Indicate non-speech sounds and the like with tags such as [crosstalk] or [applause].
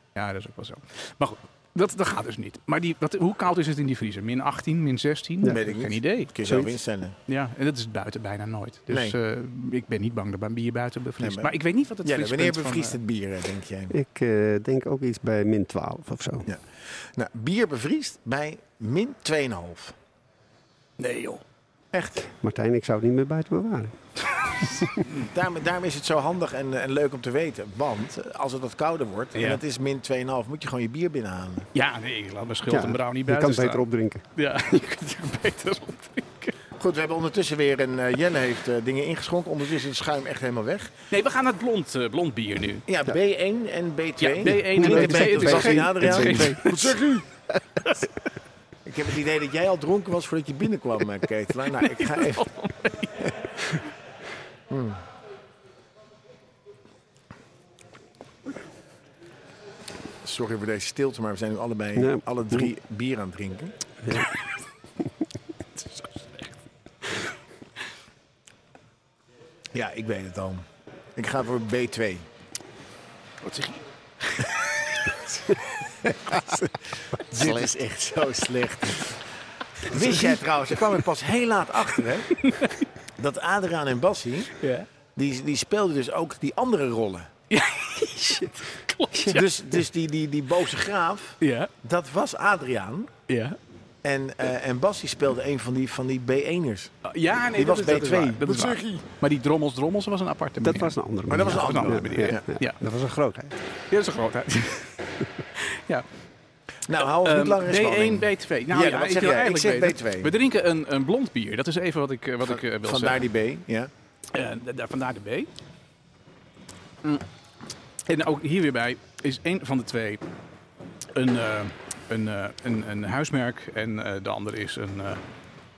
hè? Ja, dat is ook wel zo. Maar goed, dat, dat gaat dus niet. Maar die, wat, hoe koud is het in die vriezer? Min 18, min 16? weet ik Geen niet. idee. Dat kun je zelf instellen. Ja, en dat is buiten bijna nooit. Dus eh, ik ben niet bang dat mijn bier buiten bevriest. Nee, maar- maar... ik weet niet wat het Ja, vriespunt wanneer van, bevriest eh, het bier, eh, denk jij? Ik eh, denk ook iets bij min 12 of zo. Ja. Nou, bier bevriest bij min 2,5. eh, Nee joh. Echt. Martijn, ik zou het niet meer buiten bewaren. Daarom, daarom is het zo handig en, eh, en leuk om te weten. Want eh, als het wat kouder wordt, Ja. en dat is min 2,5, moet je gewoon je bier binnenhalen. Ja, nee, ik laat mijn schild Ja, en brouw niet je kan buiten het beter staan. opdrinken. Ja, [laughs] je kunt het beter opdrinken. Goed, we hebben ondertussen weer een... eh, Jelle heeft eh, dingen ingeschonken. Ondertussen is het schuim echt helemaal weg. Nee, we gaan naar het blond, eh, blond bier nu. Ja, B1 en B2. Ja, B1 Hoe en B2. heet het? Het is Dat was geen- in Adriaan. het is geen- Wat zeg u? [laughs] Ik heb het idee dat jij al dronken was voordat je binnenkwam, eh, Ketelaar. Nou, ik ga even... Hmm. Sorry voor deze stilte, maar we zijn nu allebei Ja. alle drie bier aan het drinken. [laughs] Ja, ik weet het al. Ik ga voor B2. Wat zeg je? Dit is echt zo [laughs] slecht. Wist jij trouwens, ik kwam er pas heel laat achter, hè? Dat Adriaan en Bassie, Ja. die, die speelden dus ook die andere rollen. [laughs] Shit, klopt. Ja. Dus, dus die, die, die boze graaf, ja, dat was Adriaan. ja. En, eh en Bas die speelde een van die, van die B1'ers. Oh, Ja, nee, Die dat is, was dat is B2. waar, Dat is waar. Maar die drommels drommels was een aparte Dat meneer. was een andere Maar dat was een andere Ja, meneer, ja, ja. ja. Dat was een grootheid. Ja, dat is een grootheid. ja. Nou, hou ons Ehm, niet langer in B1, spanning. B2. Ja, Nou ja, wat ik zeg wil jij? Ik eigenlijk zeg weten- B2. We drinken een, een blond bier. Dat is even wat ik, eh, wat ik eh, wil Vandaar zeggen. die B. Ja. Eh, da- da- vandaar de B. Mm. En ook hier weer bij is een van de twee een, eh, een, eh, een, een huismerk en eh, de ander is een eh,